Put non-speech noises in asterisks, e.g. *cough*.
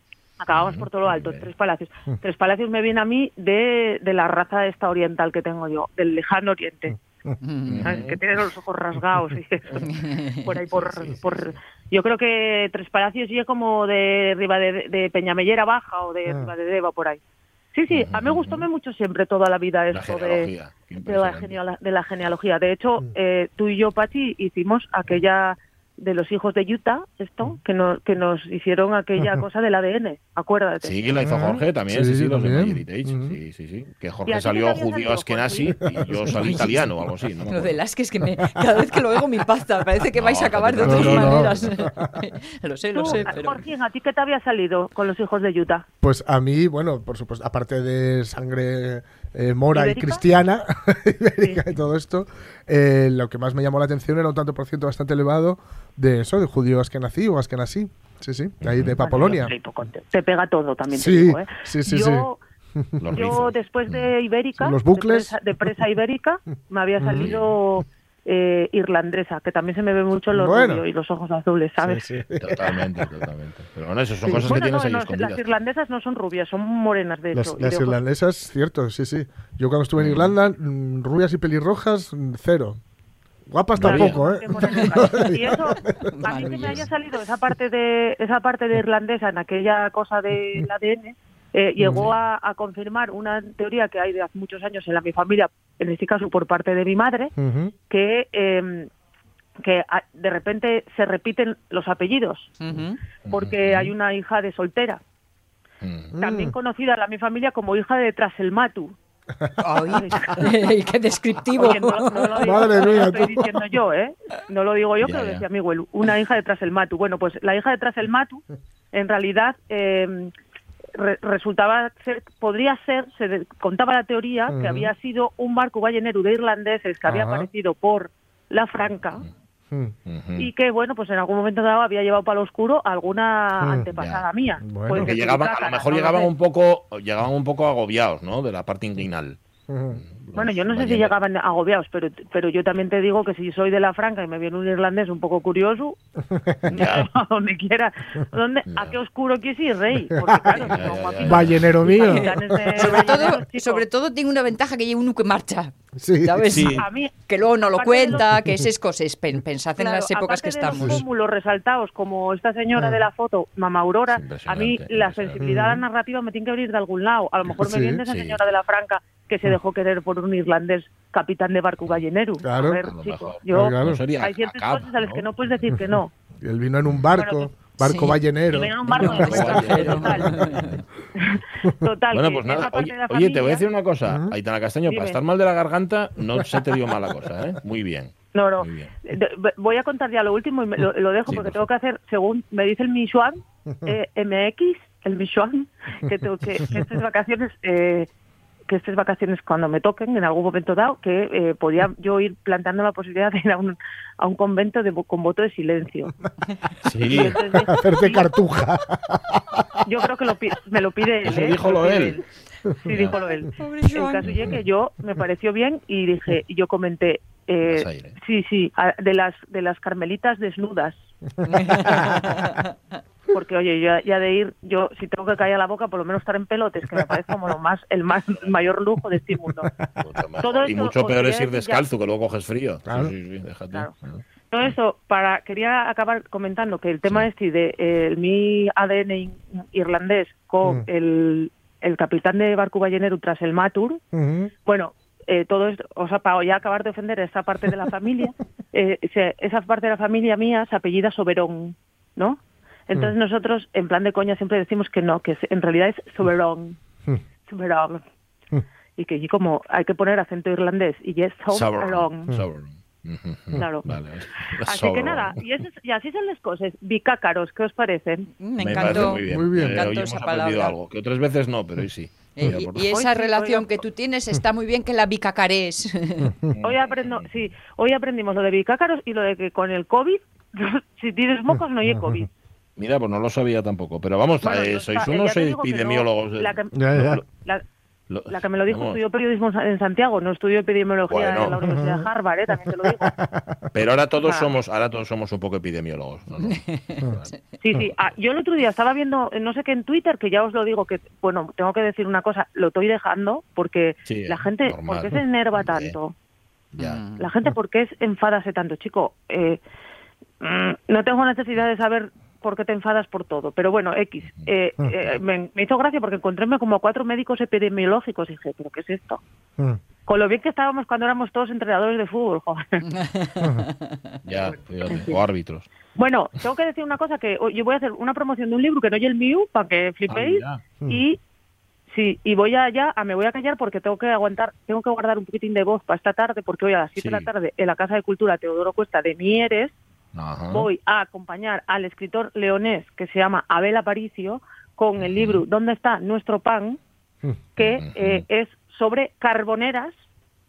acabamos por todo lo alto, Tres Palacios. *laughs* Tres Palacios me viene a mí de, de la raza esta oriental que tengo yo, del lejano oriente. Que tiene los ojos rasgados y por ahí por, por, yo creo que Tres Palacios sigue como de arriba de, de, Peñamellera Baja o de ah. arriba de Deva por ahí. Sí, sí, a mí me gustó mucho siempre toda la vida esto de, de, la de la genealogía. De hecho, mm. eh, tú y yo, Pachi, hicimos aquella de los hijos de Utah, esto, mm. que, no, que nos hicieron aquella *laughs* cosa del ADN, acuérdate. Sí, la hizo Jorge también, sí, sí, los de sí, sí, sí. Que Jorge salió judío askenazi y yo *laughs* salí italiano o algo así. lo del es que me, cada vez que lo oigo me impacta, parece que vais a acabar de otras maneras. *laughs* lo sé, lo sé. Pero... Jorge, ¿a ti qué te había salido con los hijos de Utah? Pues a mí, bueno, por supuesto, aparte de sangre eh, mora y cristiana, ibérica *laughs* y todo esto, eh, lo que más me llamó la atención era un tanto por ciento bastante elevado de eso, de judío nací o askenazí. Sí, sí, de ahí de Papolonia. Te pega todo también. Sí, te digo, ¿eh? sí, sí, yo, yo *laughs* después de Ibérica, los bucles, de presa, ibérica, me había *laughs* salido eh, irlandesa, que también se me ve mucho los rubios y los ojos azules, ¿sabes? Sí, sí. *laughs* Totalmente, totalmente. Pero bueno, eso son cosas que tienes ahí escondidas. Las irlandesas no son rubias, son morenas de hecho. Las, irlandesas, cierto, sí, sí. Yo cuando estuve en mm. Irlanda, mm, rubias y pelirrojas, mm, cero. Guapas tampoco, ¿eh? *laughs* Y eso, a mí que me haya salido esa parte de esa parte de irlandesa en aquella cosa del ADN, eh, llegó a, confirmar una teoría que hay de hace muchos años en la mi familia, en este caso por parte de mi madre, que em, que de repente se repiten los apellidos, porque hay una hija de soltera, también mm. conocida en la mi familia como hija de Traselmatu. Ay, *laughs* *laughs* qué descriptivo. no, lo digo, estoy diciendo yo, ¿eh? No lo digo yo, lo decía mi abuelo. Una hija de Traselmatu. Bueno, pues la hija de Traselmatu, en realidad, eh, resultaba ser, podría ser, se contaba la teoría, que había sido un barco ballenero de irlandeses que había aparecido por la Franca. Y que, bueno, pues en algún momento dado había llevado para lo oscuro alguna antepasada mía. Bueno. a lo mejor llegaban un poco llegaban un poco agobiados, ¿no? De la parte inguinal. Bueno, yo no sé si llegaban agobiados, pero, pero yo también te digo que si soy de la Franca y me viene un irlandés un poco curioso, *laughs* a donde quiera, ¿dónde, *laughs* ¿a qué oscuro quieres ir, rey? Porque claro, *laughs* Ballenero mío. Sobre todo, sobre todo tiene una ventaja que lleva uno que marcha. Sí, ¿sabes? sí. A mí, que luego no lo cuenta, que esas cosas, pensad en las épocas que de estamos. Los cúmulos resaltados, como esta señora de la foto, Mama Aurora, a mí la sensibilidad a la narrativa me tiene que venir de algún lado. A lo mejor me viene esa señora de la Franca que se dejó querer por un irlandés capitán de barco ballenero. Claro. A ver, A lo chico, mejor. yo, Claro. No sería hay ciertas acá, cosas a las ¿no? que no puedes decir que no. *laughs* Él vino en un barco, Bueno, *laughs* barco sí. ballenero. Y venga un barco total. *laughs* Total, Bueno, pues nada, oye, la oye, te voy a familia- decir una cosa, Ujú. Aitana Castaño, Dime. para estar mal de la garganta no se te dio mala cosa, ¿eh? Muy bien. No, no. Voy a contar ya lo último y me- lo, lo dejo Sí, porque por tengo que hacer, según me dice el Michuan, eh, MX, el Michuan, que tengo que, que estas vacaciones, eh, que estas vacaciones cuando me toquen en algún momento dado, que eh, podía yo ir planteando la posibilidad de ir a un, a un convento de, vo- con voto de silencio. *laughs* Sí, entonces *laughs* Hacerte sí, cartuja. Yo creo que lo me lo pide él. ¿eh? Me lo pide él. Sí, díjolo él. Pobre El caso es que yo me pareció bien y dije, y yo comenté, eh, ¿eh? sí, sí, a- de las de las carmelitas desnudas. *laughs* Porque oye, ya, ya de ir, yo si tengo que callar la boca, por lo menos estar en pelotes, que me parece como lo más el más el mayor lujo de este mundo. mucho mejor. Todo y mucho peor es ir ya- descalzo, que luego coges frío. Sí, Claro. Sí, sí, déjate. Claro. Todo eso para quería acabar comentando que el tema este de eh, mi ADN irlandés con Mm. el, el capitán de barco ballenero tras el Matur. Bueno, eh, todo esto, o sea, para ya acabar de ofender a esa parte de la familia, *laughs* eh, se- esa parte de la familia mía se apellida Soberón, ¿no? Entonces nosotros, en plan de coña, siempre decimos que no, que es- en realidad es Soberón, Mm. Soberón. Mm. Y que allí como hay que poner acento irlandés, y es Soberón. Claro. Vale. Así que nada, y, eso es- y así son las cosas. Bicácaros, ¿qué os parecen? Me Me parece encantó. muy bien. Muy bien. Eh, Me encantó hoy esa hemos palabra. algo, que otras veces no, pero hoy sí. Eh, y, y esa Hoy relación hoy- que tú tienes está muy bien que la bicacarés. *laughs* Hoy aprendo, sí, hoy aprendimos lo de bicácaros y lo de que con el COVID, *laughs* si tienes mocos no hay COVID. Mira, pues no lo sabía tampoco. Pero vamos, Bueno, eh, sois unos epidemiólogos. de- la, que, Ya, ya. la- lo- la que me lo dijo estudió periodismo en Santiago, no estudió epidemiología Bueno. en la Universidad de Harvard, ¿eh? también te lo digo. *laughs* Pero ahora todos Ah. somos, ahora todos somos un poco epidemiólogos. ¿no? *laughs* Sí, sí. Ah, yo el otro día estaba viendo, eh, no sé qué en Twitter, que ya os lo digo, que, bueno, tengo que decir una cosa, lo estoy dejando porque Sí, la gente, normal. ¿por qué se enerva tanto? Ya. La gente, ¿por qué es enfadase tanto? Chico, eh, mm, no tengo necesidad de saber por qué te enfadas por todo, pero bueno, X. Eh, eh, me, me hizo gracia porque encontréme como cuatro médicos epidemiológicos y dije, ¿pero qué es esto? Mm. Con lo bien que estábamos cuando éramos todos entrenadores de fútbol, joder. *laughs* Ya, o árbitros. Bueno, tengo que decir una cosa, que hoy- yo voy a hacer una promoción de un libro que no es el mío, para que flipéis, Ah, y sí, y voy allá, a, me voy a callar porque tengo que aguantar, tengo que guardar un poquitín de voz para esta tarde, porque hoy a las 7 de la tarde en la Casa de Cultura Teodoro Cuesta de Mieres Ajá. voy a acompañar al escritor leonés que se llama Abel Aparicio con el libro ¿Dónde está nuestro pan? que eh, es sobre carboneras